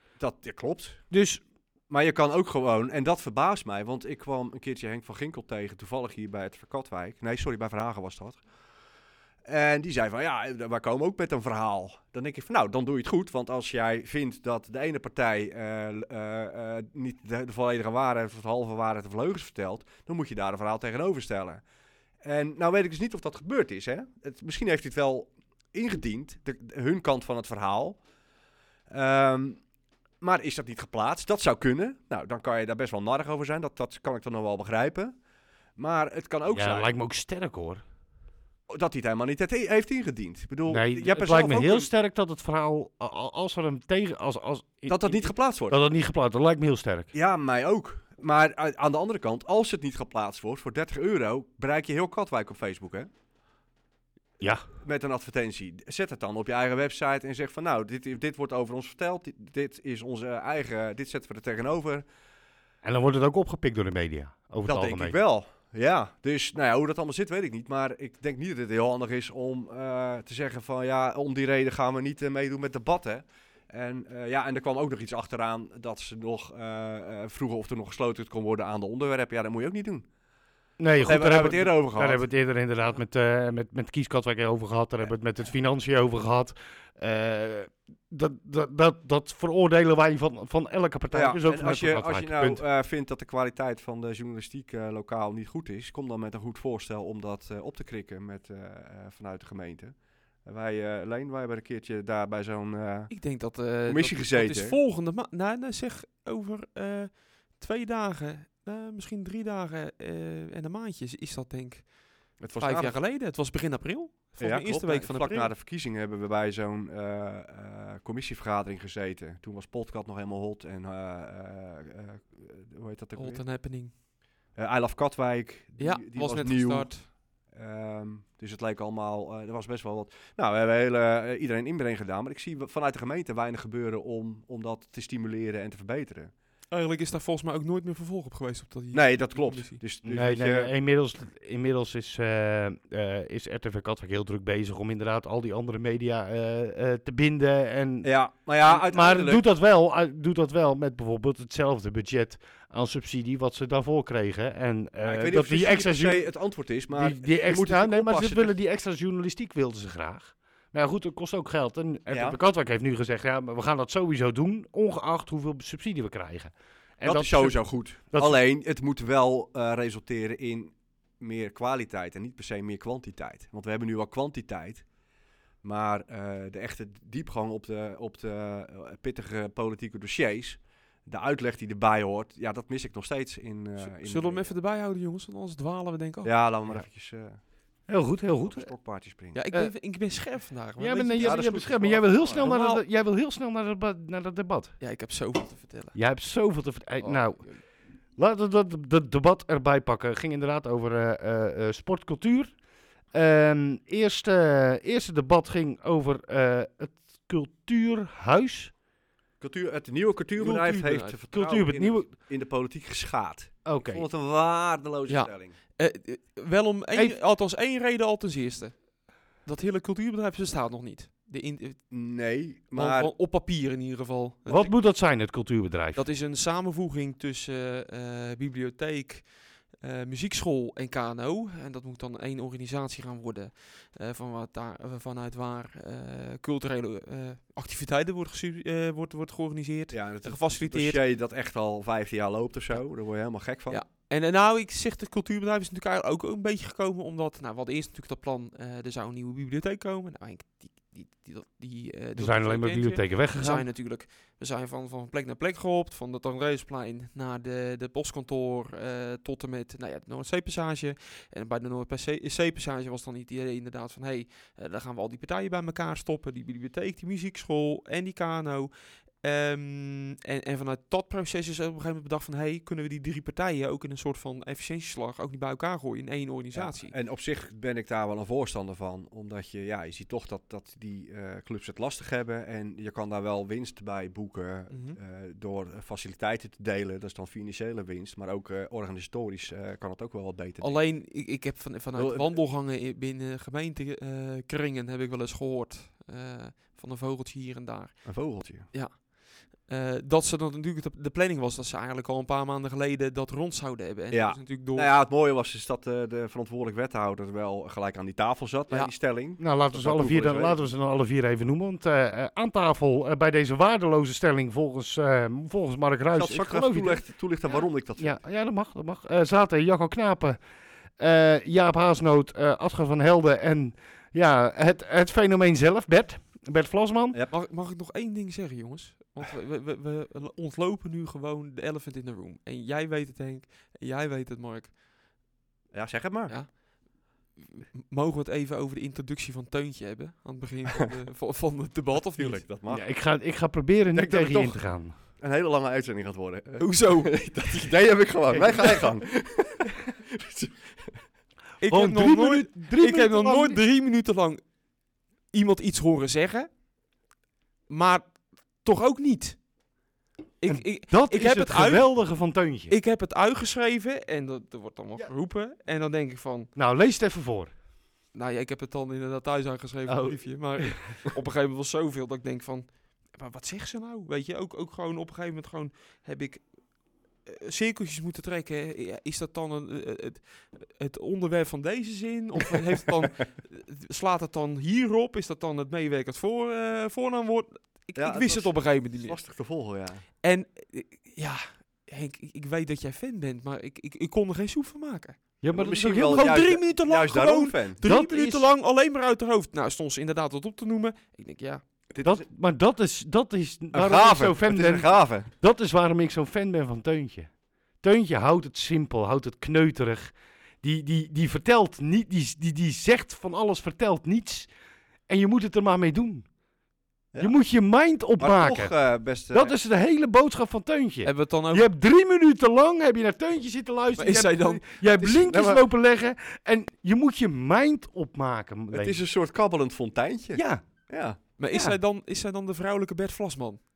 Dat ja, klopt. Dus Maar je kan ook gewoon, en dat verbaast mij, want ik kwam een keertje Henk van Ginkel tegen, toevallig hier bij het Verkatwijk. Nee, sorry, bij Verhagen was dat. En die zei van, ja, eh, wij komen ook met een verhaal. Dan denk ik van, nou, dan doe je het goed. Want als jij vindt dat de ene partij eh, l- eh, eh, niet de, de volledige waarheid of de halve waarheid of leugens vertelt, dan moet je daar een verhaal tegenover stellen. En nou weet ik dus niet of dat gebeurd is, hè. Het, misschien heeft hij het wel ingediend, de- de- hun kant van het verhaal. Ehm, maar is dat niet geplaatst? Dat zou kunnen. Nou, dan kan je daar best wel narig over zijn. Dat, dat kan ik dan nog wel begrijpen. Maar het kan ook ja, zijn lijkt me ook sterk hoor. dat hij het helemaal niet heeft- heeft ingediend. Ik bedoel, Nee, je hebt er het lijkt me zelf ook heel een- sterk dat het verhaal, a- a- als er hem tegen... Als, als, dat dat niet geplaatst wordt. dat het niet geplaatst Dat lijkt me heel sterk. Ja, mij ook. Maar a- aan de andere kant, als het niet geplaatst wordt voor 30 euro, bereik je heel Katwijk op Facebook, hè? Ja. Met een advertentie. Zet het dan op je eigen website en zeg van, nou, dit, dit wordt over ons verteld. Dit, dit is onze eigen, dit zetten we er tegenover. En dan wordt het ook opgepikt door de media. Over Dat het denk algemeen. ik wel. Ja, dus nou ja, hoe dat allemaal zit, weet ik niet. Maar ik denk niet dat het heel handig is om eh, te zeggen van ja, om die reden gaan we niet eh, meedoen met debatten. En eh, ja, en er kwam ook nog iets achteraan dat ze nog eh, eh, vroegen of er nog gesloten kon worden aan de onderwerpen. Ja, dat moet je ook niet doen. Nee, Daar goed, hebben we het eerder over Daar gehad. hebben we het eerder inderdaad met, eh met, met Kieskatwijk over gehad. Daar hebben we het met het financiën over gehad. Eh, dat, dat, dat, dat veroordelen wij van, van elke partij. Ja, dus ook en van als, je, Edward als je Katwijk. nou Punt. eh, vindt dat de kwaliteit van de journalistiek eh, lokaal niet goed is, kom dan met een goed voorstel om dat eh, op te krikken met, eh, eh, vanuit de gemeente. Wij, eh Leen, wij hebben een keertje daar bij zo'n... eh, Ik denk dat... eh Commissie dat, gezeten, Dat hè? is volgende maand. Nou, nou, zeg over eh, twee dagen, nou, misschien drie dagen eh, en een maandje is- is dat denk ik het was vijf aardig jaar geleden. Het was begin april. Volgens de klopt. eerste week van Vlak april. na de verkiezingen hebben we bij zo'n eh, eh, commissievergadering gezeten. Toen was Podcast nog helemaal hot en eh, eh, eh, hoe heet dat ook Old weer? and happening. Eh, I Love Katwijk. Die, ja, die was, net nieuw. gestart. Ehm, dus het leek allemaal, eh, er was best wel wat. Nou, we hebben heel, eh, iedereen inbreng gedaan, maar ik zie we- vanuit de gemeente weinig gebeuren om, om dat te stimuleren en te verbeteren. Eigenlijk is daar volgens mij ook nooit meer vervolg op geweest. Op dat die- Nee, dat commissie. klopt. Dus, dus Nee, weet nee, je- nee, inmiddels, inmiddels is, eh eh, is RTV Katwijk heel druk bezig om inderdaad al die andere media eh, eh, te binden. En, ja, maar ja, maar uiteindelijk. doet dat, wel, eh, doet dat wel met bijvoorbeeld hetzelfde budget aan subsidie wat ze daarvoor kregen. En eh, Ja, ik weet niet dat of die subsidie extra per se het antwoord is, maar die, die je extra, moet dus- ja, nee, natuurlijk maar ze oppassen willen die extra journalistiek wilden ze graag. Maar ja, goed, dat kost ook geld. En RTV Ja. Katwijk heeft nu gezegd, ja, maar we gaan dat sowieso doen, ongeacht hoeveel subsidie we krijgen. En dat, is sowieso goed. dat- Alleen, het moet wel eh, resulteren in meer kwaliteit en niet per se meer kwantiteit. Want we hebben nu wel kwantiteit. Maar eh, de echte diepgang op de, op de eh, pittige politieke dossiers, de uitleg die erbij hoort, ja, dat mis ik nog steeds in. eh, Z- in de Zullen we hem media. even erbij houden, jongens? Want anders dwalen we denk ik oh. af. Ja, laten we maar Ja. eventjes eh Heel goed, heel op goed. een stokpaardje springen. Ja, ik, Eh, ben, ik ben scherp vandaag. maar Ja, weet maar, nee, je- jij, dat is jij goed. beschermt, maar jij wil heel snel naar Normaal- dat, jij wil heel snel naar dat, ba- naar dat debat. ja, ik heb zoveel te vertellen. Jij hebt zoveel te vertellen. Oh, Nou, joh. Laten we dat dat debat erbij pakken. Het ging inderdaad over eh, eh, eh, sportcultuur. Ehm eerste, eerste debat ging over eh, het cultuurhuis. Cultuur, het nieuwe cultuurbedrijf Cultuurbedrijf. heeft de vertrouwen Cultuur, het in, nieuwe... in de politiek geschaad. Oké. Ik vond het een waardeloze Ja. stelling. Eh, eh, wel om één, Even- althans één reden al ten eerste. Dat hele cultuurbedrijf bestaat nog niet. De in, eh, Nee, maar, maar op papier in ieder geval. Het- Wat moet dat zijn, het cultuurbedrijf? Dat is een samenvoeging tussen eh, eh, bibliotheek, eh, muziekschool en KNO. En dat moet dan één organisatie gaan worden. eh, van wat daar, eh, vanuit waar eh, culturele eh, activiteiten wordt, gesu- eh, wordt, wordt georganiseerd. ja, het en is gefaciliteerd. dossier dat echt al 15 jaar loopt of zo. Daar word je helemaal gek van. Ja. En eh, nou, ik zeg, het cultuurbedrijf is natuurlijk eigenlijk ook een beetje gekomen omdat, nou, we hadden eerst natuurlijk dat plan, eh, er zou een nieuwe bibliotheek komen. Nou, Henk, die, die die, die, dat- die, eh, Er dat zijn alleen maar frequentie. bibliotheken We weggegaan. zijn natuurlijk we zijn van, van plek naar plek gehopt. Van het Andreesplein naar de, de postkantoor eh, tot en met nou ja, de Noordzee-passage. En bij de Noordzee-passage was dan het idee inderdaad van... hé, hey, eh, daar gaan we al die partijen bij elkaar stoppen. Die bibliotheek, die muziekschool en die kano. Ehm, en, en vanuit dat proces is op een gegeven moment bedacht van... hé, hey, kunnen we die drie partijen ook in een soort van efficiëntieslag... ook niet bij elkaar gooien in één organisatie? Ja, eh, en op zich ben ik daar wel een voorstander van. Omdat je, ja, je ziet toch dat, dat die eh, clubs het lastig hebben. En je kan daar wel winst bij boeken. Mhm. eh, door faciliteiten te delen. Dat is dan financiële winst. Maar ook eh, organisatorisch eh, kan het ook wel wat beter. Alleen, ik, ik heb van, vanuit Wel, eh, wandelgangen i- binnen gemeentekringen heb ik wel eens gehoord eh, van een vogeltje hier en daar. Een vogeltje. eh, dat ze dan natuurlijk de, de planning was dat ze eigenlijk al een paar maanden geleden dat rond zouden hebben. En Ja. dat is natuurlijk door. Nou ja, het mooie was is dat eh, de verantwoordelijk wethouder wel gelijk aan die tafel zat bij Ja. die stelling. Nou, laten we, ze Dat alle had vier, Google dan, eens laten we ze dan alle vier even noemen. Want eh, eh, aan tafel eh, bij deze waardeloze stelling volgens, eh, volgens Mark Ik zal Ruijs. Ik straks geloof even je dit. toelichten, toelichten Ja. waarom ik dat Ja, ja, dat mag. Dat mag. Eh, zaten Jacco Knapen, eh, Jaap Haasnoot, eh Adger van Helden en ja, het, het fenomeen zelf, Bert. Bert Vlasman. Mag, mag ik nog één ding zeggen, jongens? Want we, we, we, we ontlopen nu gewoon de elephant in the room. En jij weet het, Henk. En jij weet het, Mark. Ja, zeg het maar. Ja. M- Mogen we het even over de introductie van Teuntje hebben? Aan het begin van, de, van, van het debat, of niet? Tuurlijk, dat mag. Ja, ik, ga, ik ga proberen niet Denk dat tegen ik je in toch- te gaan. Een hele lange uitzending gaat worden. Eh, Hoezo? dat idee heb ik gewoon. Wij gaan gang. Ik Gewoon heb nog drie nooit, minuten- drie ik heb minuten nog lang- nooit drie minuten lang iemand iets horen zeggen, maar toch ook niet. Ik, En ik, Dat Ik is heb het het uit- geweldige van Teuntje. ik heb het uitgeschreven en dat, er wordt allemaal Ja. geroepen. En dan denk ik van, Nou, lees het even voor. nou ja, ik heb het dan inderdaad thuis uitgeschreven in Oh. een briefje. Maar op een gegeven moment was zoveel dat ik denk van, maar wat zegt ze nou? Weet je, ook, ook gewoon op een gegeven moment gewoon heb ik eh, cirkeltjes moeten trekken. Eh, ja, Is dat dan een, eh, het, het onderwerp van deze zin? Of heeft het dan, eh, slaat het dan hierop? Is dat dan het meewerkend voor, eh, voornaamwoord? Ik, Ja, ik het wist was- het op een gegeven moment niet meer. Lastig te volgen, ja. En eh, ja, Henk, ik, ik weet dat jij fan bent, maar ik, ik, ik kon er geen soep van maken. Ja, maar dat is Misschien ook wel heel Gewoon juist drie da- minuten lang Juist daarom gewoon... fan. Drie Dat minuten is- lang alleen maar uit haar hoofd. Nou, stond ze inderdaad wat op te noemen. Ik denk, ja, Dit Dat, is maar dat is, dat is een waarom ik gave. zo'n fan Het is een ben. gave. Dat is waarom ik zo'n fan ben van Teuntje. Teuntje houdt het simpel, houdt het kneuterig. Die, die, die vertelt niet, die, die, die zegt van alles, vertelt niets. En je moet het er maar mee doen. Ja. Je moet je mind Maar opmaken. toch, eh best... eh, dat is de hele boodschap van Teuntje. hebben we het dan ook... Je hebt drie minuten lang heb je naar Teuntje zitten Maar luisteren. is je zij hebt, dan... je hebt is- linkjes nou, maar- lopen leggen. En je moet je mind opmaken. het Leen. is een soort kabbelend fonteintje. Ja. ja. Maar is, Ja. zij dan, is zij dan de vrouwelijke Bert Vlasman?